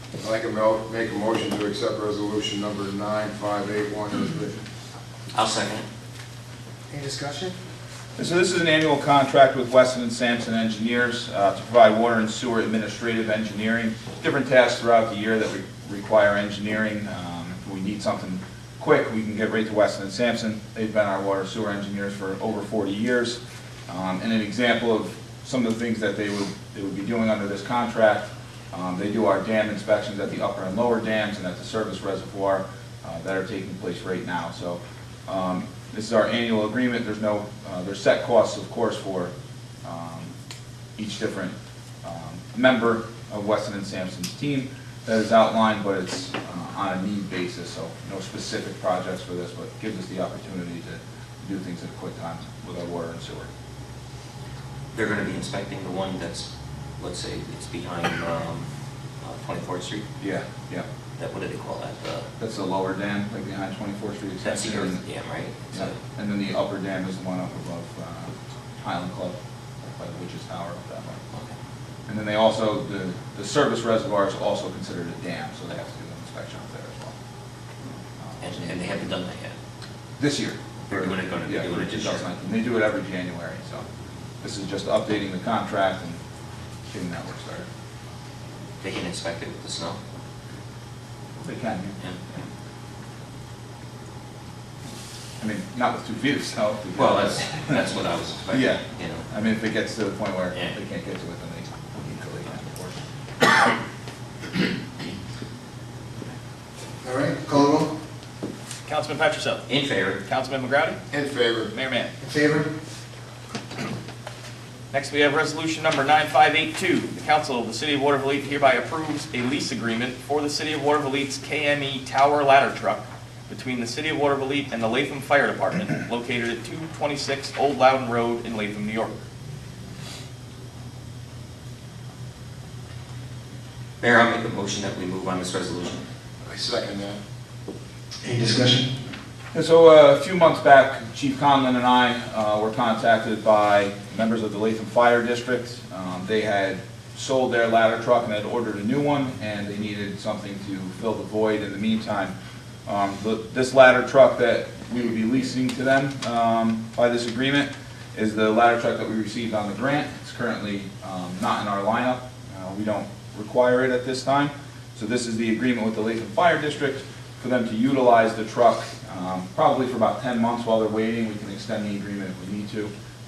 I'd like to mo- make a motion to accept resolution number 9581 as written. I'll second it. Any discussion? And So this is an annual contract with Weston and Sampson Engineers uh, to provide water and sewer administrative engineering, different tasks throughout the year that we require engineering. Um, If we need something quick, we can get right to Weston and Sampson. They've been our water sewer engineers for over 40 years. Um, And an example of some of the things that they would, they would be doing under this contract, um, they do our dam inspections at the upper and lower dams and at the service reservoir uh, that are taking place right now. So um, This is our annual agreement, there's no, uh, there's set costs, of course, for um, each different um, member of Weston and Sampson's team that is outlined, but it's uh, on a need basis, so no specific projects for this, but gives us the opportunity to do things in a quick time with our water and sewer. They're gonna be inspecting the one that's, let's say, it's behind, um, uh, Twenty-Fourth Street. Yeah, yeah, That, what do they call that? The, that's the lower dam, like behind 24th Street that's the extension. earth dam, right? It's Yeah, a- And then the upper dam is the one up above uh, Highland Club, by the Witch's Tower up that way. okay. And then they also, the, the service reservoir is also considered a dam, so they have to do an inspection up there as well. And, and they haven't done that yet. This year. They're doing it gonna- Yeah, they're doing it this year. 2019. They do it every January, so this is just updating the contract and getting that work started. They can inspect it with the snow? They can, Yeah. I mean, not with two feet of snow. because- Well, that's, that's what I was expecting, Yeah. you know? I mean, if it gets to the point where they Yeah. can't get to it, then they equally have to work. All right, call the roll. Councilman Petroselli. In favor. Councilman McGrattan. In favor. Mayor Manning. In favor? Next, we have resolution number 9582. The council of the city of Waterville hereby approves a lease agreement for the city of Waterville's KME E Tower Ladder Truck between the city of Waterville and the Latham Fire Department located at 226 Old Loudon Road in Latham, New York. Mayor, I'll make the motion that we move on this resolution. I second that. Any discussion? And so uh, a few months back, Chief Conlon and I uh, were contacted by members of the Latham Fire District. Um, They had sold their ladder truck and had ordered a new one, and they needed something to fill the void in the meantime. Um, the- This ladder truck that we would be leasing to them um, by this agreement is the ladder truck that we received on the grant. It's currently um, not in our lineup. Uh, We don't require it at this time. So this is the agreement with the Latham Fire District for them to utilize the truck, um, probably for about 10 months while they're waiting. We can extend the agreement if we need to.